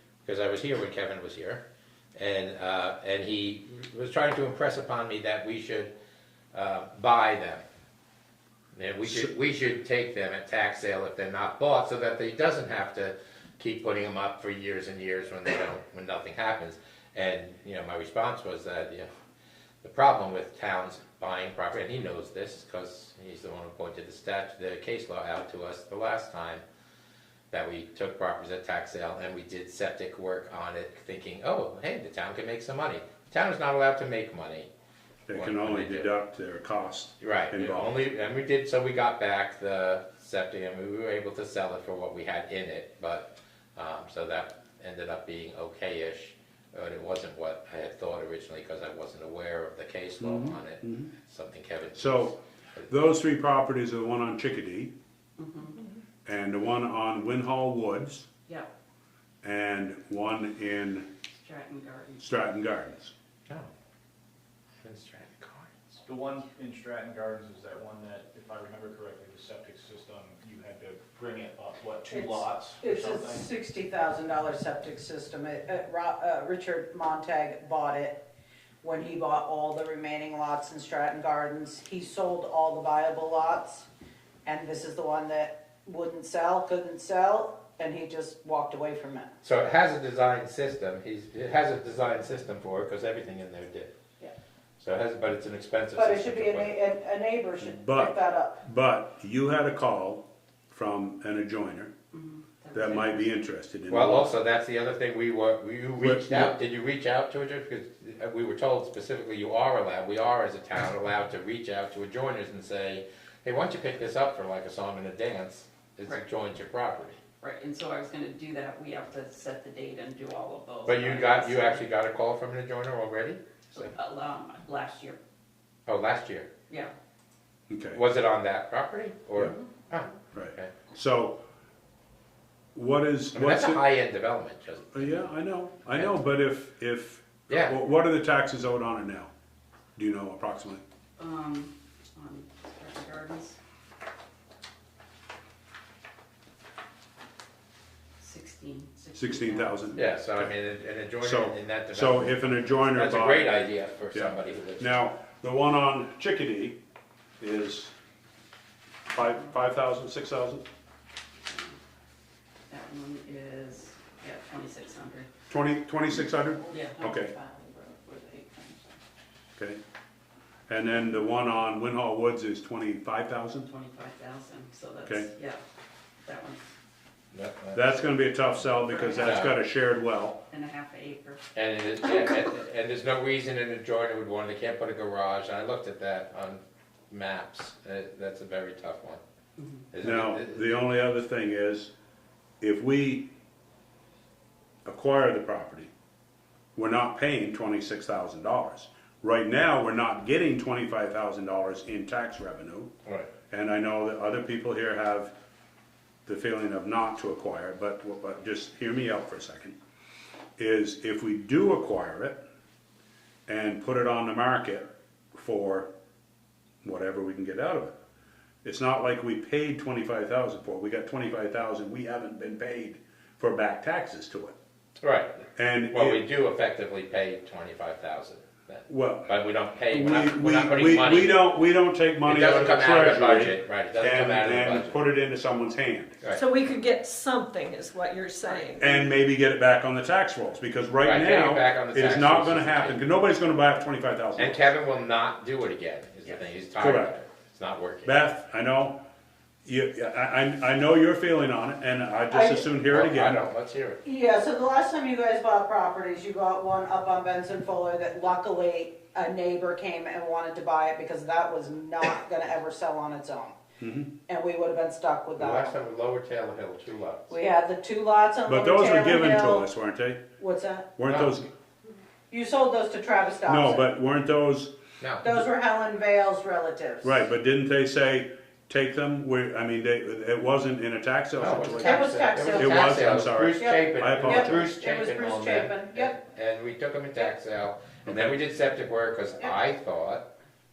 Because I was here when Kevin was here, and, uh, and he was trying to impress upon me that we should, uh, buy them. And we should, we should take them at tax sale if they're not bought, so that they doesn't have to keep putting them up for years and years when they don't, when nothing happens. And, you know, my response was that, you know, the problem with towns buying property, and he knows this, because he's the one who pointed the stat, the case law out to us the last time, that we took properties at tax sale and we did septic work on it, thinking, oh, hey, the town can make some money. The Town is not allowed to make money. They What- can what only they do. deduct their cost. Right, and Involved. only, and we did, so we got back the septic, and we were able to sell it for what we had in it, but, um, so that ended up being okay-ish, but it wasn't what I had thought originally, because I wasn't aware of the case law on it, something Kevin. So those three properties are the one on Chickadee Mm-hmm. and the one on Winhall Woods Yep, and one in Stratton Gardens. Stratton Gardens. Oh. Been stranded cards. The one in Stratton Gardens is that one that, if I remember correctly, the septic system, you had to bring it up, what, two It's- lots or It's a something? sixty thousand dollar septic system. It, it, Ro- uh, Richard Montag bought it when he bought all the remaining lots in Stratton Gardens. He sold all the viable lots, and this is the one that wouldn't sell, couldn't sell, and he just walked away from it. So it has a design system, he's, it has a design system for it, because everything in there did. Yeah. So it has, but it's an expensive But system. it should to be, a, put- na- a a neighbor should But- pick that up. But you had a call from an adjoiner that might be interested in. Well, it. also, that's the other thing, we were, we- you reached yeah. out, did you reach out to adjourners? Because uh, we were told specifically you are allowed, we are as a town allowed to reach out to adjoiners and say, hey, why don't you pick this up for like a song and a dance, it's Right. adjoined your property. Right, and so I was gonna do that, we have to set the date and do all of those. But you got, you actually got a call from an adjoiner already? So- Um, last year, Oh, last year, yeah, Okay, was it on that property, or, oh, right. okay. So what is, I mean, that's what's a it? high-end development, just, Uh, Yeah, I know, I know, but if, if, Yeah. wh- what are the taxes owed on it now? Do you know approximately? um, on Stratton Gardens. Sixteen. Sixteen thousand? yeah, so I mean, an adjoiner So, in that so development, if an adjoiner that's a bought- great idea for Yeah. somebody who lives. Now, the one on Chickadee is five, five thousand, six thousand, That one is, yeah, twenty-six hundred, twenty, twenty-six hundred? yeah. Okay. With eight times, Okay. And then the one on Winhall Woods is twenty-five thousand? Twenty-five thousand, so that's, Okay. yeah, that one's No, no. That's gonna be a tough sell because that's got a shared well. and a half acre. And, it is- and, and and there's no reason an adjoiner would want, they can't put a garage, and I looked at that on maps, Uh, that's a very tough one. Isn't it? Now, It- the only other thing is, if we acquire the property, we're not paying twenty-six thousand dollars. Right now, we're not getting twenty-five thousand dollars in tax revenue, Right, and I know that other people here have the feeling of not to acquire, but, but just hear me out for a second. Is if we do acquire it and put it on the market for whatever we can get out of it. It's not like we paid twenty-five thousand for it, we got twenty-five thousand, we haven't been paid for back taxes to it. right, And, well, we it- do effectively pay twenty-five thousand, well, but we don't we, pay, we're not, we're we, not putting we, money. we don't, we don't take money out doesn't of the come out of the treasury budget, right, it and, doesn't come out of the and budget. put it into someone's hand. Right. So we could get something, is what you're saying. and maybe get it back on the tax rolls, because right Right, getting it now, back on the it is tax not rolls gonna is- happen, 'cause nobody's gonna buy up twenty-five thousand. And Kevin will not do it again, is the Yes. thing, he's tired of Correct. it, it's not working. Beth, I know, you, I, I, I know your feeling on it, and I I- just assumed hear Oh, it I again. know, let's hear it. Yeah, so the last time you guys bought properties, you bought one up on Benson Fuller that luckily a neighbor came and wanted to buy it because that was not gonna ever sell on its own. Mm-hmm. And we would have been stuck with The last that. time, Lower Taylor Hill, two lots. We had the two lots on But Lower those were Taylor given to Hill. us, weren't they? What's that? Weren't No. those, You sold those to Travis Dobson. no, but weren't those, Those No, were Helen Vale's relatives. right, but didn't they say, take them, we, I mean, they, it wasn't in a tax sale no, it was a situation? It was tax tax sale, sale. it was a It tax was, sale, I'm it was sorry. Bruce Chapin. I Yep, apologize. Bruce It was Chapin Bruce owned that. Chapin, yep. And we took them in tax sale, and then we did septic work, cause Yep. I thought